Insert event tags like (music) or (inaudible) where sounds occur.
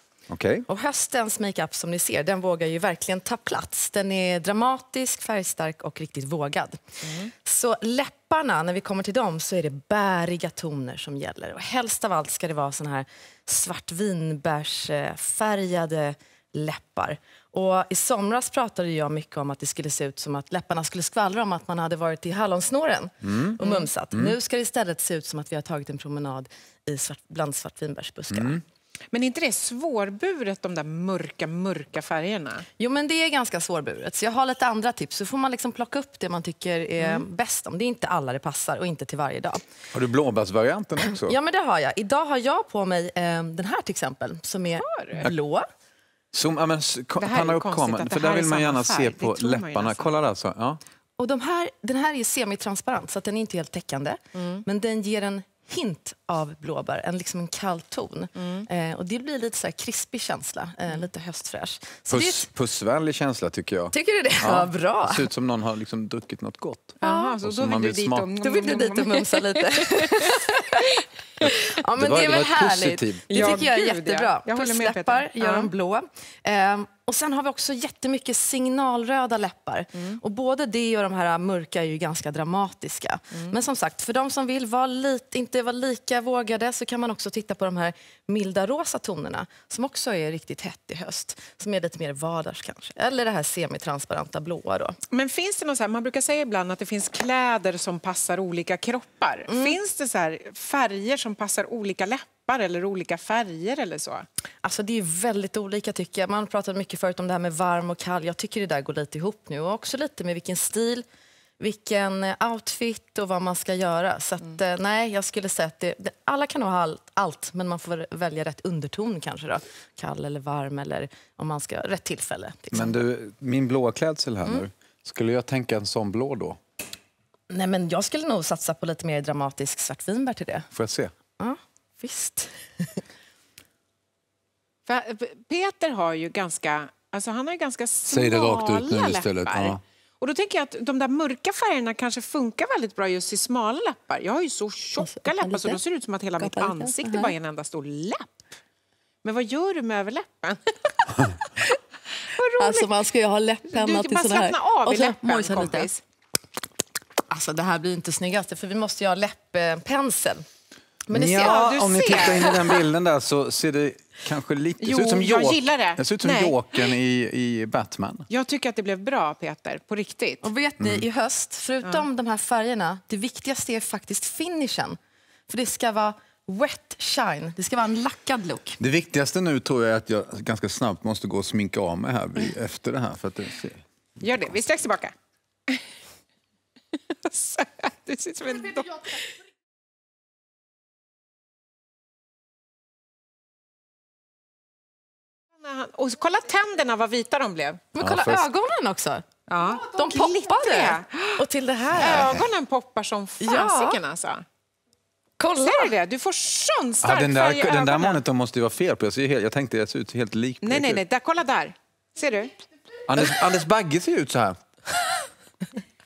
Okej. Och höstens makeup som ni ser, den vågar ju verkligen ta plats. Den är dramatisk, färgstark och riktigt vågad. Så läpparna, när vi kommer till dem så är det bäriga toner som gäller. Och helst av allt ska det vara såna här svartvinbärsfärgade läppar. Och I somras pratade jag mycket om att det skulle se ut som att läpparna skulle skvallra om att man hade varit i hallonsnåren och mumsat. Nu ska det istället se ut som att vi har tagit en promenad i svart, bland svartvinbärsbuskarna. Men är inte det svårburet, de där mörka, mörka färgerna? Jo, men det är ganska svårburet. Så jag har lite andra tips. Så får man liksom plocka upp det man tycker är bäst om. Det är inte alla det passar och inte till varje dag. Har du blåbärsvarianten också? Ja, men det har jag. Idag har jag på mig eh, den här till exempel, som är blå. Zoom, ja, men, panna upp kameran, för där vill man gärna färg. se på läpparna. Kolla där. Så. Ja. Och de här, den här är semitransparent, så att den är inte helt täckande. Men den ger en hint av blåbär, en, liksom en kall ton. Eh, och det blir lite så här krispig känsla, eh, lite höstfräsch. Så det är Puss, ett, pussvänlig känsla tycker jag. tycker du det? Ja, bra. Det ser ut som någon har liksom druckit något gott. Jaha, så då vill du vill dit och... Då vill du dit och mumsa lite. (laughs) ja, men Det det, var- är det väl var härligt. positivt. Det Ja, tycker jag är ja. jättebra. Jag med, Pussläppar gör Ja. dem blå. Ehm, och sen har vi också jättemycket signalröda läppar. Mm. Och både det och de här mörka är ju ganska dramatiska. Mm. Men som sagt, för de som vill vara lite, inte vara lika vågade så kan man också titta på de här milda rosa tonerna som också är riktigt hett i höst. Som är lite mer vardags kanske. Eller det här semitransparenta blåa då. Men finns det något så här, man brukar säga ibland att det finns kläder som passar olika kroppar. Mm. Finns det så här färger som passar olika läppar eller olika färger eller så? Alltså det är väldigt olika tycker jag. Man har pratat mycket förut om det här med varm och kall. Jag tycker det där går lite ihop nu. Och också lite med vilken stil, vilken eh, outfit och vad man ska göra. Så att, eh, nej, jag skulle säga att det, det, alla kan nog ha allt, allt, men man får välja rätt underton kanske då. Kall eller varm eller om man ska, rätt tillfälle. till Men du, min blåa klädsel Mm. här nu. Skulle jag tänka en sån blå då? Nej, men jag skulle nog satsa på lite mer dramatisk svartvinbär till det. Får jag se? Visst. (laughs) För eh, Peter har ju ganska, alltså han har ju ganska smala Säg det rakt ut nu istället, läppar. ja. Och då tänker jag att de där mörka färgerna kanske funkar väldigt bra just i smala läppar. Jag har ju så tjocka öppna läppar så då ser ut som att hela mitt ansikte bara är en enda stor läpp. Men vad gör du med överläppen? (laughs) vad roligt! Alltså man ska ju ha läpparna du till såna här. av i Och så läppen, lite. Alltså det här blir inte snyggaste för vi måste ju ha läpppensel. Men det ser ja, du om ni ser. tittar in i den bilden där så ser det kanske lite Jo, ser ut som jag gillar det. Det ser ut som. Jokern i, i Batman. Jag tycker att det blev bra, Peter. På riktigt. Och vet ni, i höst, förutom de här färgerna, det viktigaste är faktiskt finishen. För det ska vara wet shine, det ska vara en lackad look. Det viktigaste nu tror jag är att jag ganska snabbt måste gå och sminka av mig här efter det här. För att det ser... Gör det. Vi är strax tillbaka. (laughs) (laughs) Du ser ut som en dock. Och kolla tänderna, vad vita de blev. Men Ja, kolla först- ögonen också. Ja, De poppade. glittriga. Och till det här. Ögonen poppar som Ja. fasiken alltså. Kolla! Ser du det? Du får sån stark Ja, den färg i där, den där monitorn måste ju vara fel på. Jag, ser helt, jag tänkte att jag ser ut helt lik. Nej, nej, nej. Där, kolla där. Ser du? Anders, Anders Bagge ser ut så här.